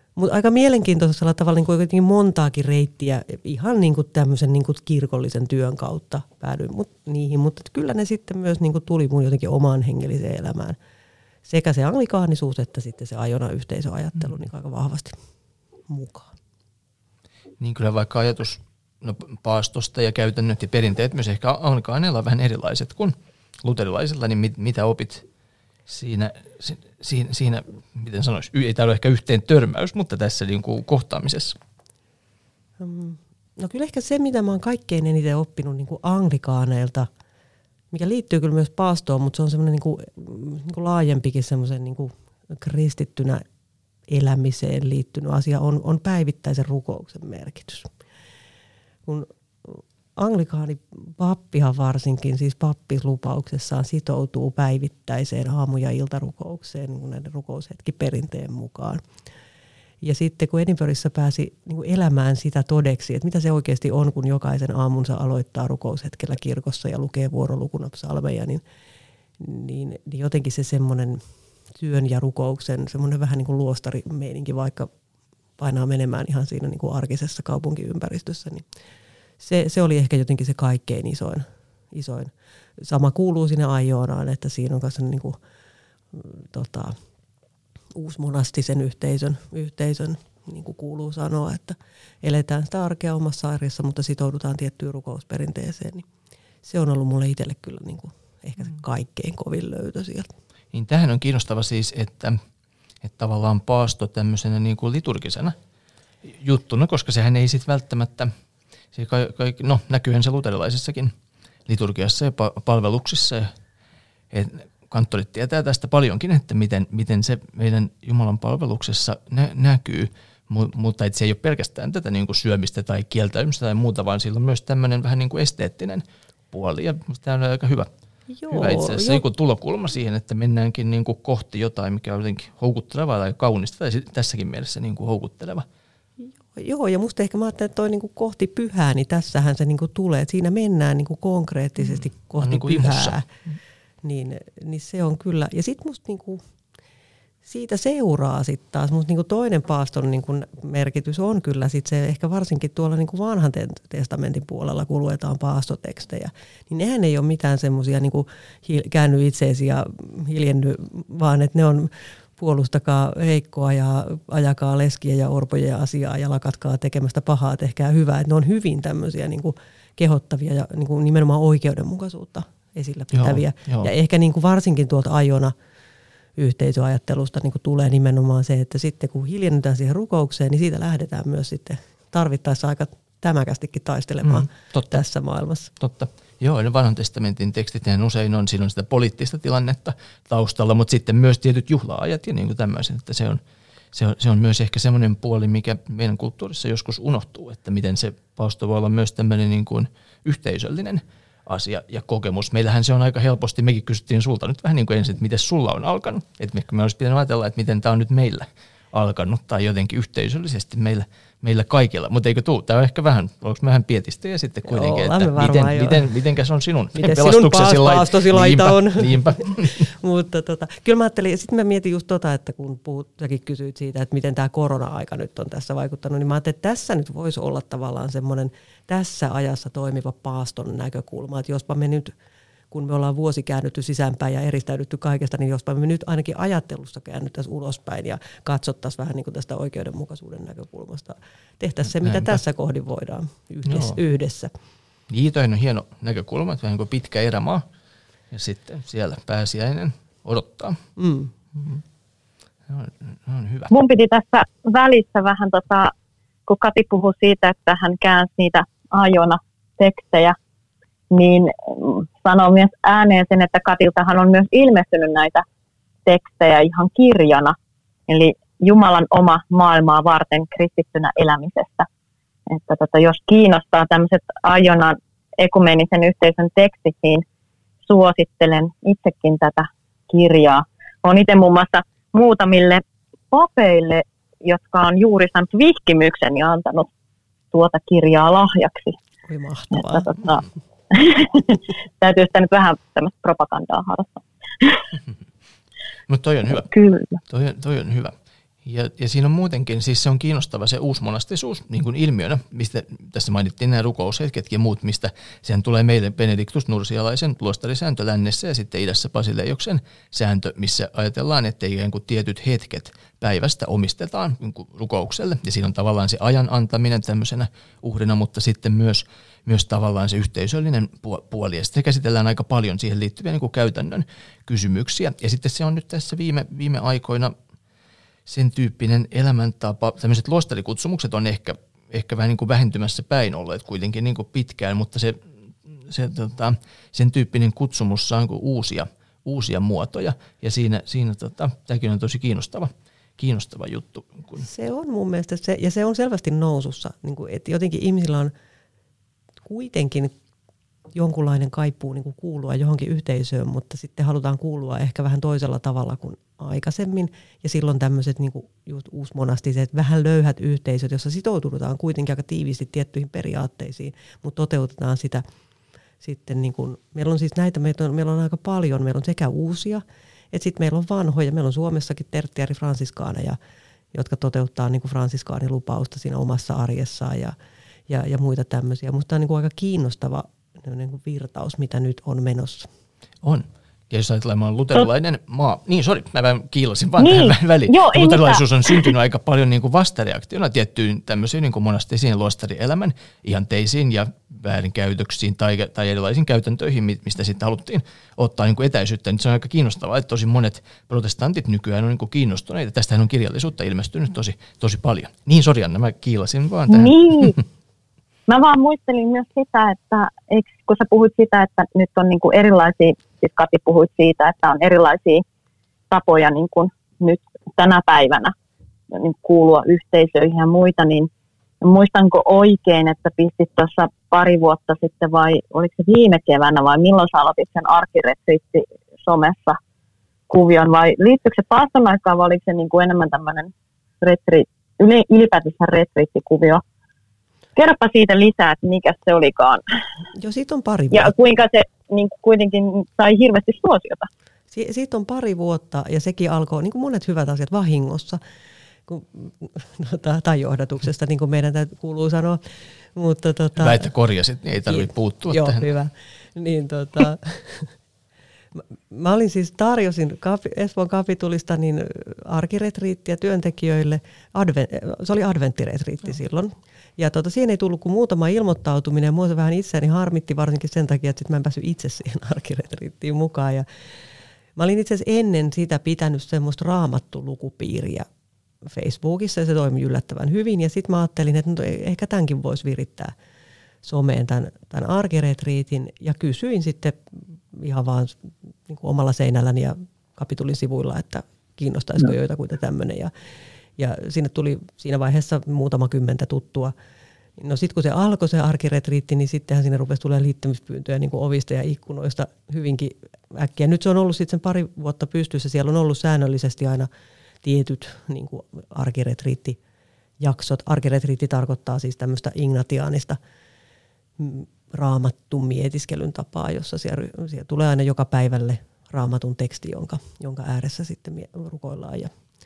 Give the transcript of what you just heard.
Mutta aika mielenkiintoisella tavalla niin kuin montaakin reittiä ihan niin kuin tämmöisen niin kuin kirkollisen työn kautta päädyin mut, niihin, mutta kyllä ne sitten myös niin kuin tuli mun jotenkin omaan hengelliseen elämään. Sekä se anglikaanisuus että sitten se ajona yhteisöajattelu mm. niin aika vahvasti mukaan. Niin kyllä vaikka ajatus no, paastosta ja käytännöt ja perinteet myös ehkä anglikaaneilla on vähän erilaiset kuin luterilaisilla, niin mit, mitä opit siinä, siinä, siinä miten sanoisi, ei tämä ole ehkä yhteen törmäys, mutta tässä niin kuin kohtaamisessa? Mm, no kyllä ehkä se, mitä mä oon kaikkein eniten oppinut niin kuin anglikaaneilta, mikä liittyy kyllä myös paastoon, mutta se on semmoinen niin kuin, niin kuin laajempikin semmoisen niin kuin kristittynä elämiseen liittynyt asia, on, on päivittäisen rukouksen merkitys. Kun anglikaani pappihan varsinkin, siis pappislupauksessaan sitoutuu päivittäiseen aamu- ja iltarukoukseen niin rukoushetki perinteen mukaan. Ja sitten kun Edinburghissa pääsi niin kuin elämään sitä todeksi, että mitä se oikeasti on, kun jokaisen aamunsa aloittaa rukoushetkellä kirkossa ja lukee vuorolukuna psalmeja, niin, niin, niin jotenkin se semmoinen työn ja rukouksen semmoinen vähän niin kuin luostarimeininki, vaikka painaa menemään ihan siinä niin kuin arkisessa kaupunkiympäristössä, niin se, se oli ehkä jotenkin se kaikkein isoin. isoin. Sama kuuluu sinne Ajoonaan, että siinä on myös niin kuin, tota, uusmonastisen yhteisön, yhteisön niin kuin kuuluu sanoa, että eletään sitä arkea omassa arjessa, mutta sitoudutaan tiettyyn rukousperinteeseen. Niin se on ollut mulle itselle kyllä niin kuin ehkä se mm. kaikkein kovin löytö sieltä. Niin tähän on kiinnostava siis, että, että tavallaan paasto tämmöisenä niin kuin liturgisena juttuna, koska sehän ei sitten välttämättä – Siis kaik, no, näkyyhän se luterilaisessakin liturgiassa ja palveluksissa. Ja, et kanttorit tietää tästä paljonkin, että miten, miten se meidän Jumalan palveluksessa nä, näkyy, mutta että se ei ole pelkästään tätä niin kuin syömistä tai kieltäymistä tai muuta, vaan sillä on myös tämmöinen vähän niin kuin esteettinen puoli, ja tämä on aika hyvä, Joo, hyvä itse asiassa jo. tulokulma siihen, että mennäänkin niin kuin kohti jotain, mikä on jotenkin houkuttelevaa tai kaunista, tai tässäkin mielessä niin kuin houkutteleva. Joo, ja musta ehkä mä ajattelen, että toi niinku kohti pyhää, niin tässähän se niinku tulee, että siinä mennään niinku konkreettisesti mm. kohti niinku pyhää. Mm. Niin, niin se on kyllä, ja sitten musta niinku, siitä seuraa sitten taas, musta niinku toinen paaston niinku merkitys on kyllä sit se ehkä varsinkin tuolla niinku vanhan testamentin puolella, kun luetaan paastotekstejä, niin nehän ei ole mitään semmoisia niinku käänny itseesi ja hiljenny, vaan että ne on puolustakaa heikkoa ja ajakaa leskiä ja orpoja asiaa ja lakatkaa tekemästä pahaa, tehkää hyvää. Että ne on hyvin tämmöisiä niin kuin kehottavia ja niin kuin nimenomaan oikeudenmukaisuutta esillä pitäviä. Joo, joo. Ja ehkä niin kuin varsinkin tuolta ajona yhteisöajattelusta niin kuin tulee nimenomaan se, että sitten kun hiljennytään siihen rukoukseen, niin siitä lähdetään myös sitten tarvittaessa aika tämäkästikin taistelemaan mm, totta. tässä maailmassa. Totta. Joo, ne vanhan testamentin tekstit usein on, siinä on sitä poliittista tilannetta taustalla, mutta sitten myös tietyt juhlaajat ja niin kuin tämmöiset, että se on, se on, se on myös ehkä semmoinen puoli, mikä meidän kulttuurissa joskus unohtuu, että miten se pausto voi olla myös tämmöinen niin kuin yhteisöllinen asia ja kokemus. Meillähän se on aika helposti, mekin kysyttiin sulta nyt vähän niin kuin ensin, että miten sulla on alkanut, että me olisi pitänyt ajatella, että miten tämä on nyt meillä alkanut tai jotenkin yhteisöllisesti meillä – meillä kaikilla. Mutta eikö tuu? Tämä on ehkä vähän, onko vähän pietistä ja sitten kuitenkin, Joo, että miten, jo. miten, mitenkäs on sinun miten pelastuksesi sinun paastosi laita on. Niinpä. Mutta tota, kyllä mä ajattelin, sitten mä mietin just tota, että kun puhut, säkin kysyit siitä, että miten tämä korona-aika nyt on tässä vaikuttanut, niin mä ajattelin, että tässä nyt voisi olla tavallaan semmoinen tässä ajassa toimiva paaston näkökulma, että jospa me nyt – kun me ollaan vuosi käännytty sisäänpäin ja eristäydytty kaikesta, niin jospa me nyt ainakin ajattelussa käännyttäisiin ulospäin ja katsottaisiin vähän niin kuin tästä oikeudenmukaisuuden näkökulmasta. Tehtäisiin se, mitä Näinpä. tässä kohdin voidaan yhdessä. yhdessä. Niin, on hieno näkökulma, että vähän kuin pitkä erämaa ja sitten siellä pääsiäinen odottaa. Mm. Mm-hmm. On, on hyvä. Mun piti tässä välissä vähän, tota, kun Kati puhui siitä, että hän käänsi niitä ajona tekstejä niin mm, sanoo myös ääneen sen, että Katiltahan on myös ilmestynyt näitä tekstejä ihan kirjana, eli Jumalan oma maailmaa varten kristittynä elämisestä. Että tota, jos kiinnostaa tämmöiset ajonan ekumenisen yhteisön tekstit, niin suosittelen itsekin tätä kirjaa. Olen itse muun muassa muutamille papeille, jotka on juuri saanut vihkimyksen ja antanut tuota kirjaa lahjaksi. Oi mahtavaa. Että, tota, Täytyy sitä nyt vähän tämmöistä propagandaa harrastaa. Mutta toi on hyvä. Kyllä. Toi, toi on hyvä. Ja, ja siinä on muutenkin, siis se on kiinnostava se uusmonastisuus niin kuin ilmiönä, mistä tässä mainittiin nämä rukoushetketkin ja muut, mistä sehän tulee meille Benediktus Nursialaisen luostarisääntö lännessä ja sitten idässä Basileioksen sääntö, missä ajatellaan, että ikään kuin tietyt hetket päivästä omistetaan niin kuin rukoukselle ja siinä on tavallaan se ajan antaminen tämmöisenä uhrina, mutta sitten myös, myös tavallaan se yhteisöllinen puoli. Ja sitten käsitellään aika paljon siihen liittyviä niin kuin käytännön kysymyksiä. Ja sitten se on nyt tässä viime, viime aikoina sen tyyppinen elämäntapa, tämmöiset luostarikutsumukset on ehkä, ehkä vähän niin kuin vähentymässä päin olleet kuitenkin niin kuin pitkään, mutta se, se, tota, sen tyyppinen kutsumus saa niin uusia, uusia muotoja. Ja siinä, siinä tota, tämäkin on tosi kiinnostava, kiinnostava juttu. Se on mun mielestä, se, ja se on selvästi nousussa, niin kuin, että jotenkin ihmisillä on kuitenkin jonkunlainen kaipuu niin kuin kuulua johonkin yhteisöön, mutta sitten halutaan kuulua ehkä vähän toisella tavalla kuin aikaisemmin. Ja silloin tämmöiset niin kuin uusmonastiset, vähän löyhät yhteisöt, jossa sitoututaan kuitenkin aika tiiviisti tiettyihin periaatteisiin, mutta toteutetaan sitä sitten, niin kuin, meillä on siis näitä, meillä on, meillä on aika paljon, meillä on sekä uusia, että sitten meillä on vanhoja, meillä on Suomessakin tertiäri fransiskaaneja, jotka toteuttaa niin kuin fransiskaanin lupausta siinä omassa arjessaan ja, ja, ja muita tämmöisiä. Musta on niin kuin aika kiinnostava niin kuin virtaus, mitä nyt on menossa. On. Ja jos ajatellaan, luterilainen maa, niin sori, mä vähän kiilasin vaan niin. tähän väliin. Joo, Luterilaisuus on syntynyt aika paljon niin kuin vastareaktiona tiettyyn tämmöisiin niin kuin monastisiin luostarielämän ihanteisiin ja väärinkäytöksiin tai, tai erilaisiin käytäntöihin, mistä sitten haluttiin ottaa niin kuin etäisyyttä. Nyt se on aika kiinnostavaa, että tosi monet protestantit nykyään on niin kuin kiinnostuneita. Tästähän on kirjallisuutta ilmestynyt tosi, tosi paljon. Niin, sori Anna, mä kiilasin vaan tähän. Niin. Mä vaan muistelin myös sitä, että kun sä puhuit sitä, että nyt on niin kuin erilaisia, siis Kati puhuit siitä, että on erilaisia tapoja niin kuin nyt tänä päivänä niin kuulua yhteisöihin ja muita, niin muistanko oikein, että pistit tuossa pari vuotta sitten vai oliko se viime keväänä vai milloin sä aloitit sen arkiretriitti somessa kuvion vai liittyykö se paaston aikaan vai oliko se niin kuin enemmän tämmöinen retri, ylipäätänsä retriittikuvio? Kerropa siitä lisää, että mikä se olikaan. Joo, siitä on pari vuotta. Ja kuinka se niin kuitenkin sai hirveästi suosiota. Si- siitä on pari vuotta ja sekin alkoi, niin kuin monet hyvät asiat, vahingossa. Kun, no, tai johdatuksesta, niin kuin meidän kuuluu sanoa. Mutta, tota, hyvä, että korjasit, niin ei tarvitse puuttua joo, tähän. hyvä. Niin, tota, Mä olin siis tarjosin Espoon kapitulista niin arkiretriittiä työntekijöille. Adven, se oli adventtiretriitti no. silloin. Ja tota, siihen ei tullut kuin muutama ilmoittautuminen. Ja mua se vähän itseäni harmitti varsinkin sen takia, että sit mä en päässyt itse siihen arkiretriittiin mukaan. Ja mä olin itse asiassa ennen sitä pitänyt semmoista raamattu-lukupiiriä Facebookissa ja se toimi yllättävän hyvin. Ja sitten mä ajattelin, että no, ehkä tämänkin voisi virittää someen tämän, tämän arkiretriitin. Ja kysyin sitten ihan vaan niin kuin omalla seinälläni ja kapitulin sivuilla, että kiinnostaisiko no. joitakuita tämmöinen. Ja, ja sinne tuli siinä vaiheessa muutama kymmentä tuttua. No sitten kun se alkoi se arkiretriitti, niin sittenhän sinne rupesi tulemaan liittymispyyntöjä niin kuin ovista ja ikkunoista hyvinkin äkkiä. Nyt se on ollut sitten sen pari vuotta pystyssä. Siellä on ollut säännöllisesti aina tietyt niin kuin arkiretriittijaksot. Arkiretriitti tarkoittaa siis tämmöistä ignatiaanista raamattu mietiskelyn tapaa, jossa siellä, siellä tulee aina joka päivälle raamatun teksti, jonka, jonka ääressä sitten rukoillaan ja